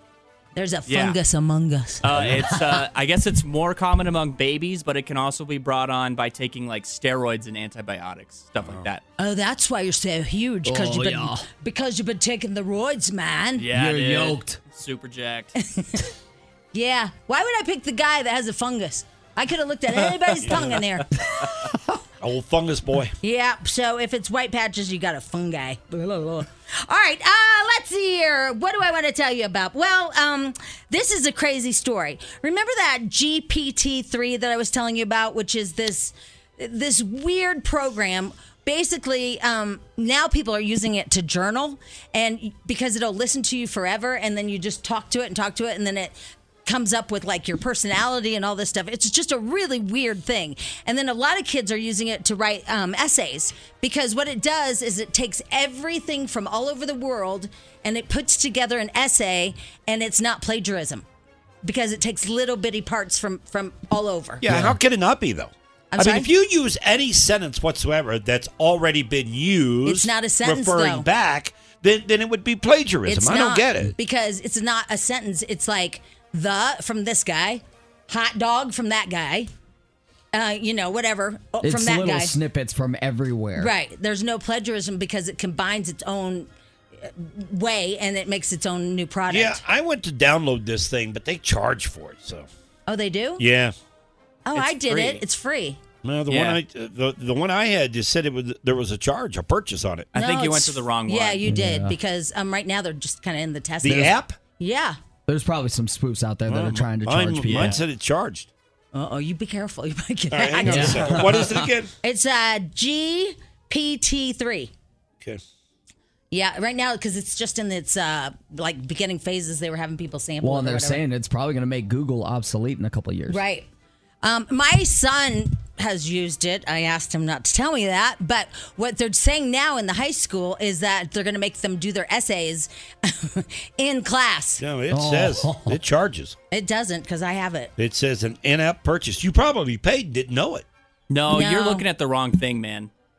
There's a Yeah. fungus among us. Uh, it's uh, I guess it's more common among babies, but it can also be brought on by taking like steroids and antibiotics, stuff like that. Oh, that's why you're so huge because Oh, you've been yeah. because you've been taking the roids, man. Yeah, dude. super jacked. Yeah. Why would I pick the guy that has a fungus? I could have looked at anybody's tongue in there. Old fungus boy. Yeah. So if it's white patches, you got a fungi. All right. Uh, let's see here. What do I want to tell you about? Well, um, this is a crazy story. Remember that GPT three that I was telling you about, which is this this weird program. Basically, um, now people are using it to journal, and because it'll listen to you forever, and then you just talk to it and talk to it, and then it comes up with like your personality and all this stuff. It's just a really weird thing. And then a lot of kids are using it to write um, essays because what it does is it takes everything from all over the world and it puts together an essay, and it's not plagiarism because it takes little bitty parts from from all over. Yeah, how can it not be though? i I'm mean, sorry? if you use any sentence whatsoever that's already been used, It's not a sentence, referring though. back, then then it would be plagiarism. It's I don't not, get it. because it's not a sentence. It's like the from this guy, hot dog from that guy, uh, you know, whatever uh, It's from that little guy. snippets from everywhere. Right. There's no plagiarism because it combines its own uh, way and it makes its own new product. Yeah, I went to download this thing, but they charge for it. So Oh, they do? yeah, Oh, It's I did free. it. It's free. no, the Yeah. one I uh, the, the one I had just said it was there was a charge, a purchase on it. I think No, you went it's- to the wrong Yeah, one. you did Yeah. because um, right now they're just kind of in the test. The app? Yeah. There's probably some spoofs out there that are trying to Mine- charge people. Mine said it charged. Uh oh, you be careful. You might get All right, hang on a hacked. second. What is it again? It's uh, GPT3. Okay. Yeah, right now because it's just in its uh, like beginning phases. They were having people sample. it Well, or and they're whatever. saying it's probably going to make Google obsolete in a couple of years. Right. Um, my son has used it. I asked him not to tell me that, but what they're saying now in the high school is that they're going to make them do their essays in class. No, it says it charges. It doesn't because I have it. It says an in-app purchase. You probably paid, and didn't know it. No, No. you're looking at the wrong thing, man.